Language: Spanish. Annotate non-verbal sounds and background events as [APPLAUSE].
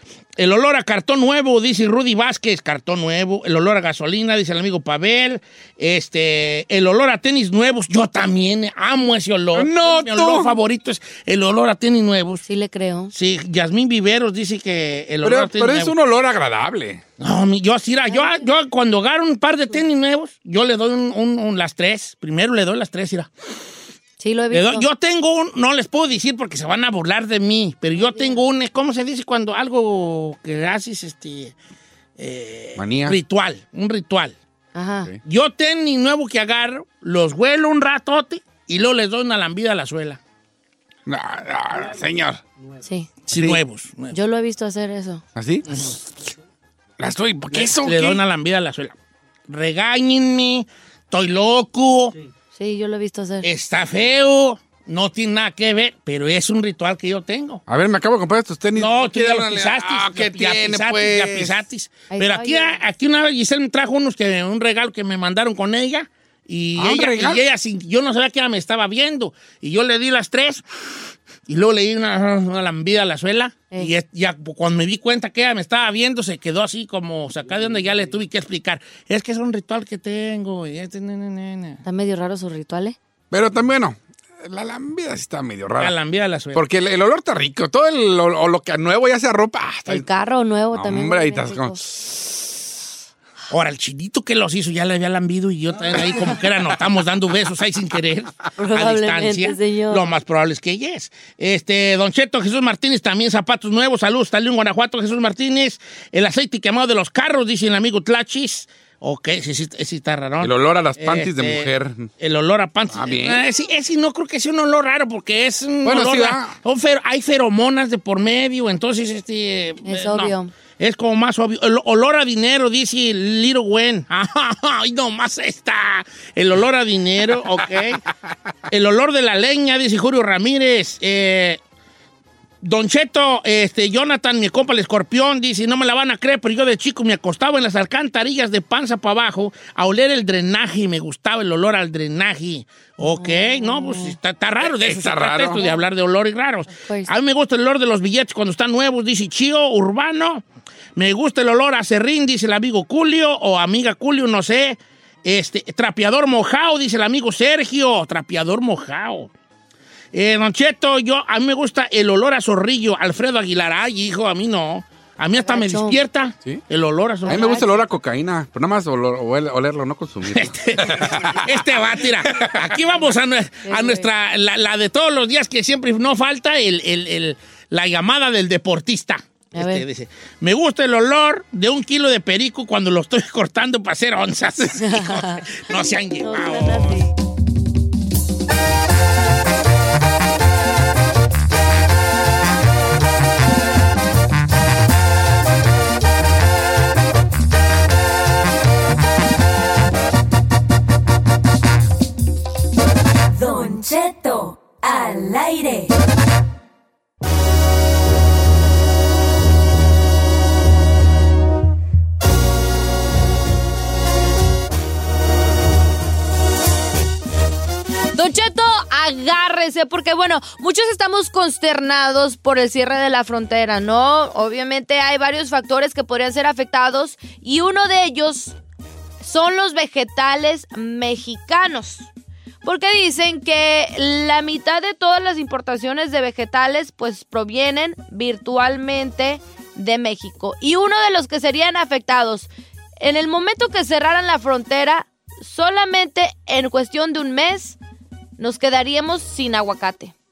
El olor a cartón nuevo, dice Rudy Vázquez, cartón nuevo. El olor a gasolina, dice el amigo Pavel. Este, el olor a tenis nuevos, yo también amo ese olor. No, Mi tú. olor favorito es el olor a tenis nuevos. Sí le creo. Sí, Yasmín Viveros dice que el olor Pero, a tenis pero es nuevo. un olor agradable. No, mi- yo, sí, mira, yo, yo cuando agarro un par de tenis nuevos, yo le doy un- un- un- las tres. Primero le doy las tres, mira. Sí lo he Le visto. doy- yo tengo un, no les puedo decir porque se van a burlar de mí, pero yo tengo un, ¿cómo se dice cuando algo que haces, este, eh, Manía. ritual, un ritual? Ajá. Yo tenis nuevo que agarro, los huelo un ratote y luego les doy una lambida a la suela. No, no, señor. Sí. Sí, nuevos. nuevos. Yo lo he visto hacer eso. ¿Así? La estoy... ¿Por qué eso? Le ¿Qué? doy una lambida a la suela. Regáñenme, estoy loco, Sí, yo lo he visto hacer. está feo, no tiene nada que ver, pero es un ritual que yo tengo. A ver, me acabo de comprar estos tenis. No, tú ¿Qué ya le- los pisaste. Ah, ¿qué ya tiene, pisaste, pues? ya pisaste. Ahí Pero está, aquí, oye. aquí una vez Giselle me trajo unos que, un regalo que me mandaron con ella. Y Ah, ¿un ella, regalo? y ella sin- yo no sabía que ella me estaba viendo. Y yo le di las tres. Y luego le di una, una lambida a la suela. Ey. Y es- ya cuando me di cuenta que ella me estaba viendo, se quedó así como sacada de donde ya le tuve que explicar. Es que es un ritual que tengo. y este, na, na, na, na". Está medio raro su ritual, ¿eh? Pero también, bueno, la lambida sí está medio rara. La lambida la suena. Porque el, el olor está rico. Todo el, ol- o lo que nuevo ya sea ropa. ah, está- El carro nuevo también. hombre, ahí huele estás rico. como- Ahora, el chinito que los hizo ya le había lambido y yo también ahí como que era, nos estamos dando besos ahí sin querer. A Probablemente, distancia. señor. Lo más probable es que ella es. Este, Don Cheto, Jesús Martínez también, zapatos nuevos. Saludos, está en Guanajuato, Jesús Martínez. El aceite quemado de los carros, dice el amigo Tlachis. Ok, sí, sí, sí está raro. El olor a las panties de Este, mujer. El olor a panties. Ah, bien. Ah, ese, ese no creo que sea un olor raro porque es un Bueno, olor sí, a- ah. son fer- hay feromonas de por medio, entonces este eh, Es no. obvio. Es como más obvio. El olor a dinero, dice Little Gwen. [LAUGHS] ¡Ay, no, más esta! El olor a dinero, ok. El olor de la leña, dice Julio Ramírez. Eh, Don Cheto, este, Jonathan, mi compa el escorpión, dice, no me la van a creer, pero yo de chico me acostaba en las alcantarillas de panza para abajo a oler el drenaje y me gustaba el olor al drenaje. Ok, no, pues está, está raro de eso. Oh. Está se trata raro. esto de hablar de olores raros. course. A mí me gusta el olor de los billetes cuando están nuevos, dice Chio, urbano. Me gusta el olor a serrín, dice el amigo Culio, o amiga Culio, no sé. Este, trapeador mojado, dice el amigo Sergio, trapeador mojado. Eh, don Cheto, yo, a mí me gusta el olor a zorrillo, Alfredo Aguilar. Ay, hijo, a mí no. A mí hasta me Gacho. despierta ¿Sí? el olor a A zorrillo. mí me gusta el olor a cocaína, pero nada más olor- oler- olerlo, no [LAUGHS] consumirlo. Este va, tira. Aquí vamos a, nue- a nuestra, la, la de todos los días que siempre no falta, el, el- el- la llamada del deportista. Este, ver. dice, me gusta el olor de un kilo de perico cuando lo estoy [LAUGHS] cortando para hacer onzas. [LAUGHS] Hijo, no se han llevado. Don Cheto al aire. Don Cheto, agárrese, porque bueno, muchos estamos consternados por el cierre de la frontera, ¿no? Obviamente hay varios factores que podrían ser afectados y uno de ellos son los vegetales mexicanos. Porque dicen que la mitad de todas las importaciones de vegetales pues provienen virtualmente de México. Y uno de los que serían afectados, en el momento que cerraran la frontera, solamente en cuestión de un mes, nos quedaríamos sin aguacate.